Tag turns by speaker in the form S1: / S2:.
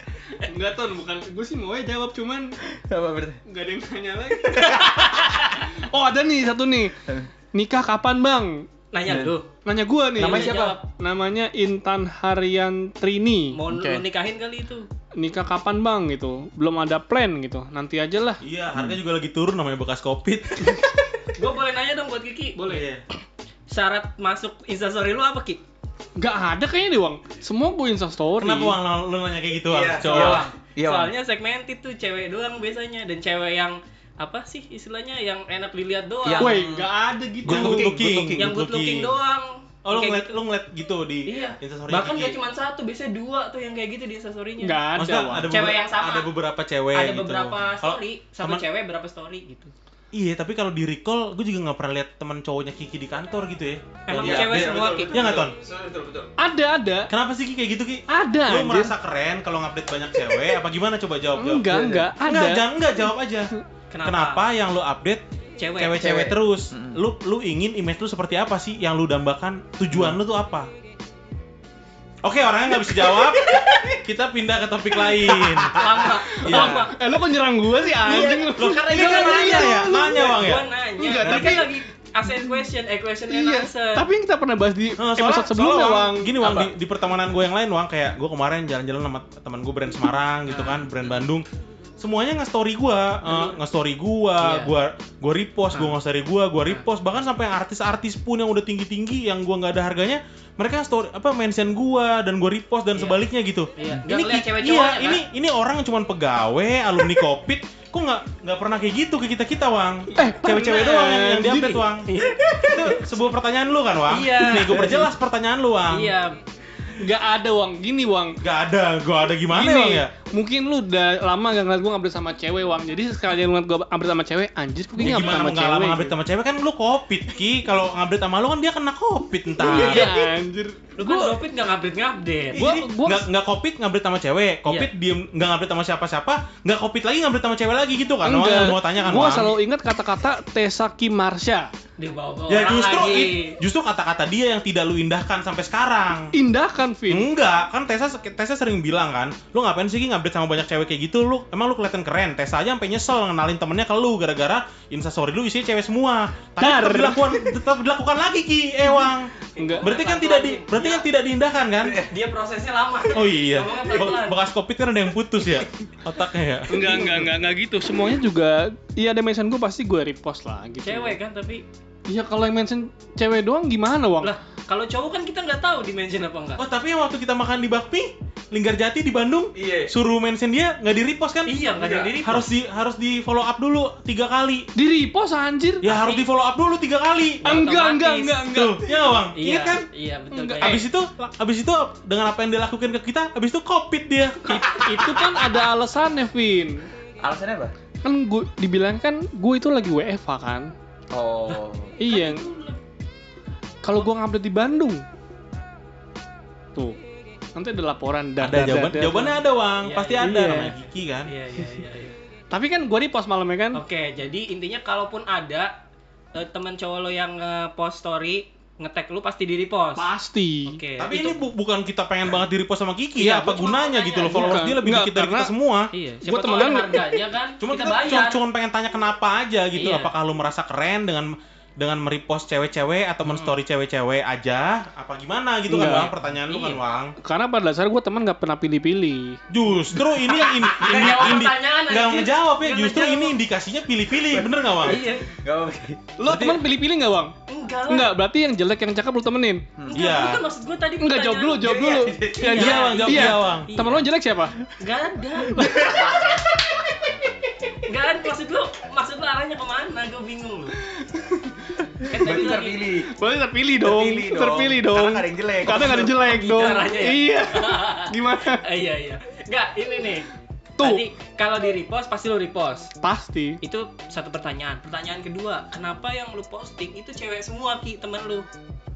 S1: enggak ton bukan gue sih mau aja jawab cuman
S2: Apa berarti?
S1: Gak ada yang nanya lagi. oh ada nih satu nih. Nikah kapan bang?
S3: Nanya lu.
S1: Nanya gua nih.
S2: Iya. Namanya siapa?
S3: jawab.
S1: Namanya Intan Harian Trini.
S3: Mau
S2: Oke.
S3: lu nikahin kali itu.
S1: Nikah kapan bang gitu? Belum ada plan gitu. Nanti aja lah.
S4: Iya, harga juga lagi turun namanya bekas Covid. Iya.
S3: Gue boleh nanya dong buat Kiki.
S4: Boleh.
S3: Syarat masuk instastory lu apa Ki?
S1: Gak ada kayaknya deh bang. Semua gue instastory.
S4: Kenapa Wang lu- lu nanya kayak gitu, Wang?
S2: Iya,
S4: Coba.
S2: iya, Wang. Iya, Wang.
S3: Soalnya segmented tuh cewek doang biasanya dan cewek yang apa sih istilahnya yang enak dilihat doang.
S2: Yang-
S1: Woi, gak ada gitu.
S4: Good looking,
S2: looking,
S3: yang good looking doang.
S4: Oh, lu
S3: Kayak
S4: ngeliat,
S3: gitu.
S4: lu ngeliat gitu di
S3: Iya.
S4: instastory
S3: Bahkan
S4: Kiki.
S3: gak cuma satu, biasanya dua tuh yang kayak gitu di instastorynya.
S1: Gak ada.
S4: Maksudnya
S1: Wang.
S4: ada
S3: Cewek
S4: beberapa-
S3: yang sama.
S4: Ada beberapa cewek
S3: Ada
S4: gitu.
S3: beberapa
S4: Kalau-
S3: story, sama
S4: teman-
S3: cewek berapa story gitu.
S4: Iya, tapi kalau di recall, gue juga nggak pernah lihat teman cowoknya Kiki di kantor gitu ya.
S3: Emang
S4: Iya.
S3: cewek semua
S2: gitu.
S3: Ki.
S4: Iya nggak, Ton?
S2: Betul, betul.
S1: Ada ada.
S4: Kenapa sih Ki kayak gitu Ki?
S1: Ada.
S4: Lu
S1: anjir.
S4: merasa keren kalau ngupdate banyak cewek? apa gimana? Coba jawab jawab.
S1: Enggak
S2: Iya,
S1: enggak ada.
S4: Enggak, jangan enggak jawab aja. Kenapa?
S3: Kenapa?
S4: yang lu update
S3: Cewek.
S4: cewek-cewek
S2: Cewek.
S4: terus?
S2: Mm-mm.
S4: Lu lu ingin image lu seperti apa sih? Yang lu dambakan tujuan lu tuh apa? Oke, orangnya nggak bisa jawab. Kita pindah ke topik lain.
S3: lama
S4: Iya.
S3: lama
S1: Eh lu kok nyerang gua sih anjing lu.
S4: Loh, karena dia kan Iya. nanya
S1: gitu.
S4: ya, nanya bang ya.
S3: Gua nanya
S1: Enggak,
S3: Tadi
S1: tapi-
S3: kan lagi ask and question eh question and
S1: Iya,
S3: answer
S1: tapi yang kita pernah bahas di
S4: Nah,
S1: episode sebelumnya,
S4: soalnya,
S1: Wang.
S4: Gini Wang,
S3: Apa?
S4: di, di pertemanan gue yang lain Wang Kayak gue kemarin jalan-jalan sama teman gue brand Semarang gitu kan Brand Bandung Semuanya nge-story gue Nge-story gue,
S3: Iya.
S4: gue gue repost, gue
S3: Ah.
S4: nge-story gue, gue repost Bahkan sampai artis-artis pun yang udah tinggi-tinggi Yang gue nggak ada harganya Mereka story, apa mention gue dan gue repost dan
S3: Iya.
S4: sebaliknya gitu
S3: Iya, nggak ngeliat
S4: ki-
S3: cewek
S4: iya,
S3: cowoknya,
S4: ini, ini orang cuma pegawai, alumni Covid Kok nggak nggak pernah kayak gitu ke kita-kita Wang
S1: Eh,
S4: Cewek-cewek doang yang, yang di-update
S1: Jadi-
S4: Wang
S3: Iya.
S4: itu sebuah pertanyaan lu kan, Wang?
S3: Iya.
S4: Nih, gue perjelas pertanyaan lu, Wang.
S3: iya
S1: Gak ada, Wang. Gini, Wang.
S4: Gak ada, gue ada gimana,
S1: Gini,
S4: Wang ya?
S1: mungkin lu udah lama gak ngeliat gua update sama cewek, Wang. Jadi sekali lu ngeliat gua update sama cewek, anjir kok
S4: Ya
S1: gini update
S4: gimana
S1: sama
S4: mau nggak lama
S1: cewek.
S4: ngupdate sama cewek kan lu covid ki kalau ngupdate sama lu kan dia kena covid entar
S1: Iya, anjir.
S3: lu kan Robin nggak ngupdate ngupdate
S4: gua,
S1: Gua- Iya. gua-
S4: nggak nggak covid ngupdate sama cewek covid diem nggak ngupdate sama siapa siapa nggak covid lagi ngupdate sama cewek lagi gitu kan Wang yang mau tanya kan
S1: gua
S4: Wang?
S1: selalu ingat kata-kata Tesaki Marsha.
S3: di bawah
S4: ya
S3: orang
S4: justru
S3: lagi
S4: i- justru kata-kata dia yang tidak lu indahkan sampai sekarang
S1: Indah kan, Vin?
S4: Enggak, kan Tessa Tessa sering bilang kan, lu ngapain sih Ki, ngupdate sama banyak cewek kayak gitu? Lu emang lu kelihatan keren. Tessa aja sampai nyesel ngenalin temennya ke lu gara-gara instastory lu isinya cewek semua. Tapi
S1: Dar.
S4: tetap dilakukan tetap dilakukan lagi Ki, Ewang.
S1: Enggak. Eh.
S4: Berarti kan tidak di berarti kan tidak diindahkan kan?
S3: dia prosesnya lama
S4: Oh iya.
S3: Ngomongnya
S4: Be-
S3: pelan-pelan.
S4: Bekas Covid kan ada yang putus ya otaknya ya.
S1: Enggak, enggak, enggak, enggak gitu. Semuanya juga iya ada mention gua pasti gua repost lah gitu.
S3: cewek kan tapi
S1: Iya, kalau yang mention cewek doang gimana, Wang?
S3: lah kalau cowok kan kita nggak tahu dimension apa enggak
S4: Oh, tapi yang waktu kita makan di Bakpi, Linggarjati di Bandung,
S5: Iya.
S4: suruh mention dia nggak di-repost kan?
S3: iya nggak ada
S5: Enggak.
S3: diri
S4: Harus di harus di follow up dulu tiga kali.
S1: Di repost anjir.
S4: Ya harus di follow up dulu tiga kali.
S1: Enggak,
S3: Otomatis.
S1: enggak, enggak, enggak.
S4: Tuh, ya Bang.
S3: iya
S4: Ingat kan?
S3: iya betul
S1: Enggak.
S3: kayak-
S4: Abis itu, abis itu dengan apa yang dia lakukan ke kita, abis itu covid dia.
S1: Itu kan ada alasannya, Vin.
S2: Alasannya apa?
S1: Kan gue dibilang kan gue itu lagi WFH kan.
S2: Oh.
S1: Iya. Kalau gue ngupdate di Bandung. Tuh. Nanti ada laporan dar,
S4: ada
S1: dar,
S4: jawaban,
S1: dar, dar.
S4: jawabannya ada Bang,
S3: Iya,
S4: pasti
S1: iya.
S4: ada
S1: Iya.
S4: namanya Kiki kan.
S3: iya iya iya iya.
S1: Tapi kan gue repost malamnya kan.
S3: Oke, jadi intinya kalaupun ada eh, teman cowok lo yang nge-post story, nge-tag lu pasti di repost.
S1: Pasti.
S3: Oke.
S4: Tapi
S3: iya. itu-
S4: ini bu- bukan kita pengen banget di repost sama Kiki ya,
S1: Iya,
S4: apa
S3: gua cuma
S4: gunanya
S3: mau
S4: gitu
S3: nanya.
S4: loh followers
S1: Bukan,
S4: dia lebih
S1: enggak,
S4: dikit dari kita
S1: karena-
S4: semua.
S3: iya,
S1: Gua
S3: siapa tahu
S1: temenan-
S3: ada harganya kan?
S4: Cuma
S3: kita,
S4: kita,
S3: bayar.
S4: cuma pengen tanya kenapa aja gitu,
S3: Iya.
S4: apa kalau merasa keren dengan dengan merepost cewek-cewek atau
S3: Hmm.
S4: men-story cewek-cewek aja, apa gimana gitu
S1: Enggak.
S4: kan Wang? Pertanyaan lu kan
S3: Iya.
S4: Wang.
S1: Karena pada dasarnya gue teman gak pernah pilih-pilih.
S4: Justru ini yang ini, ini,
S3: jawab
S4: ini
S3: pertanyaan,
S4: nggak
S3: anjing.
S4: ngejawab ya,
S3: Nggak
S4: justru
S3: ngejawab.
S4: ini indikasinya pilih-pilih, bener nggak Wang?
S3: Iya.
S2: Gak apa-apa.
S1: Lo teman pilih-pilih nggak bang?
S3: Enggak lah.
S1: Enggak, berarti yang jelek yang cakep lu temenin.
S3: Enggak,
S4: Iya.
S3: bukan maksud gue tadi
S1: Enggak jawab dulu, jawab dulu.
S4: Iya, iya, Bang, jawab iya, Bang.
S1: Temen lo jelek siapa?
S3: Enggak ada. Enggak ada maksud lu, maksud lu arahnya kemana? Gue bingung lu. Kan
S2: Berarti
S3: tadi lagi-
S2: terpilih.
S1: Boleh terpilih dong.
S2: Terpilih dong.
S1: Terpilih
S2: Karena
S1: dong.
S2: nggak ada yang jelek.
S1: Karena nggak ada yang jelek
S3: Gitu
S1: dong.
S3: arahnya ya?
S1: Iya. Gimana?
S3: Ah, iya iya. Enggak, ini nih.
S1: Tuh.
S3: Tadi kalau di repost pasti lu repost.
S1: Pasti.
S3: itu satu pertanyaan pertanyaan kedua kenapa yang lu posting itu cewek semua ki temen lu